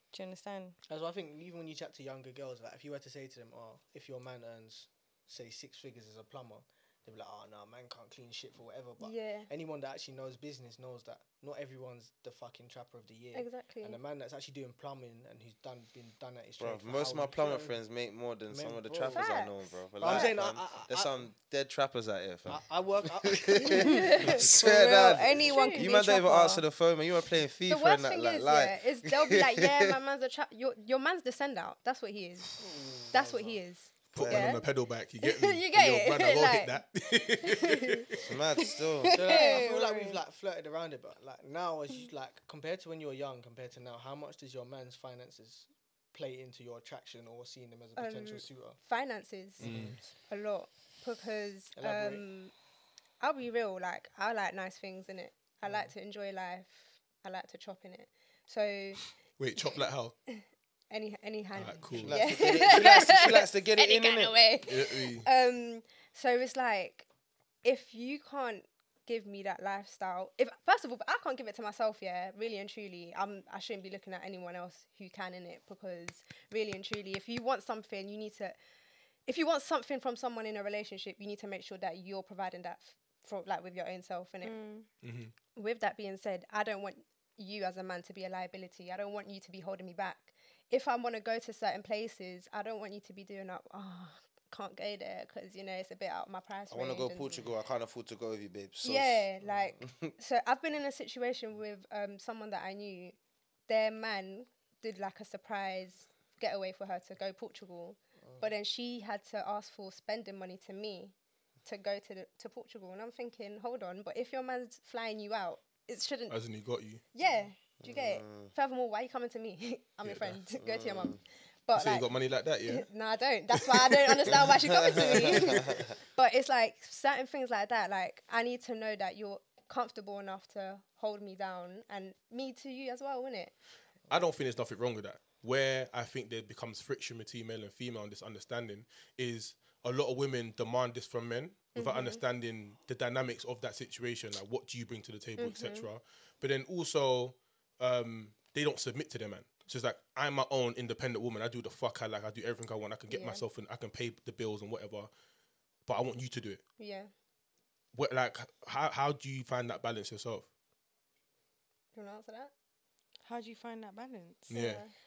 you understand? That's why I think even when you chat to younger girls, like if you were to say to them, "Oh, if your man earns, say six figures as a plumber," they'd be like, "Oh no, man can't clean shit for whatever." But Yeah. anyone that actually knows business knows that not everyone's the fucking trapper of the year. Exactly. And the man that's actually doing plumbing and who's done been done at his Bro, trade. for most of my hours, plumber bro. friends make more than some Man, of the bro. trappers I know, bro. But I'm Like, saying, I- fam, I- there's I- some dead trappers out here, fam. I, I work. I, I For swear real, down. anyone can You be a man don't even trapper. answer the phone, man. You were playing FIFA The worst and that, thing like, is, like. yeah, is they'll be like, yeah, my man's a trap. Your your man's the send out. That's what he is. That's what he is. Put Yeah. one on a pedal back, you get me. You And get your it? brother will Like- hit that. mad still. I feel like we've like flirted around it, but like now, as you, like compared to when you were young, compared to now, how much does your man's finances play into your attraction or seeing them as Um, a potential suitor? Finances Mm. a lot because Elaborate. um, I'll be real. Like I like nice things in it. I Mm. like to enjoy life. I like to chop in it. So Wait, chop like how? any any hand. Alright, cool. Yeah. she, likes to, she likes to get it any in, kind innit? of way. Get me. Um, so it's like, if you can't give me that lifestyle, if first of all, I can't give it to myself, yeah, really and truly, I'm I shouldn't be looking at anyone else who can in it because really and truly, if you want something, you need to, if you want something from someone in a relationship, you need to make sure that you're providing that f- for like with your own self in it. Mm-hmm. With that being said, I don't want you as a man to be a liability. I don't want you to be holding me back. If I want to go to certain places, I don't want you to be doing up. Oh, can't go there because you know it's a bit out of my price. I want to range go and- Portugal. I can't afford to go with you, babe. So yeah, like Mm. so I've been in a situation with um someone that I knew. Their man did like a surprise getaway for her to go Portugal, Oh. but then she had to ask for spending money to me to go to the, to Portugal, and I'm thinking, hold on, but if your man's flying you out, it shouldn't. Hasn't he got you? yeah, do you get it? Mm. Furthermore, why are you coming to me? I'm your friend. go to your mum. But So you like- got money like that, yeah? no, I don't. That's why I don't understand why she's coming to me. but it's like certain things like that. Like I need to know that you're comfortable enough to hold me down, and me to you as well, wouldn't it? I don't think there's nothing wrong with that. Where I think there becomes friction between male and female and this understanding is a lot of women demand this from men without understanding the dynamics of that situation, like what do you bring to the table, etc. But then also, um, they don't submit to their man. So it's like I'm my own independent woman. I do the fuck I like. I do everything I want. I can get Yeah. myself and I can pay the bills and whatever. But I want you to do it. Yeah. What like how how do you find that balance yourself? Do you want to answer that? How do you find that balance? Yeah.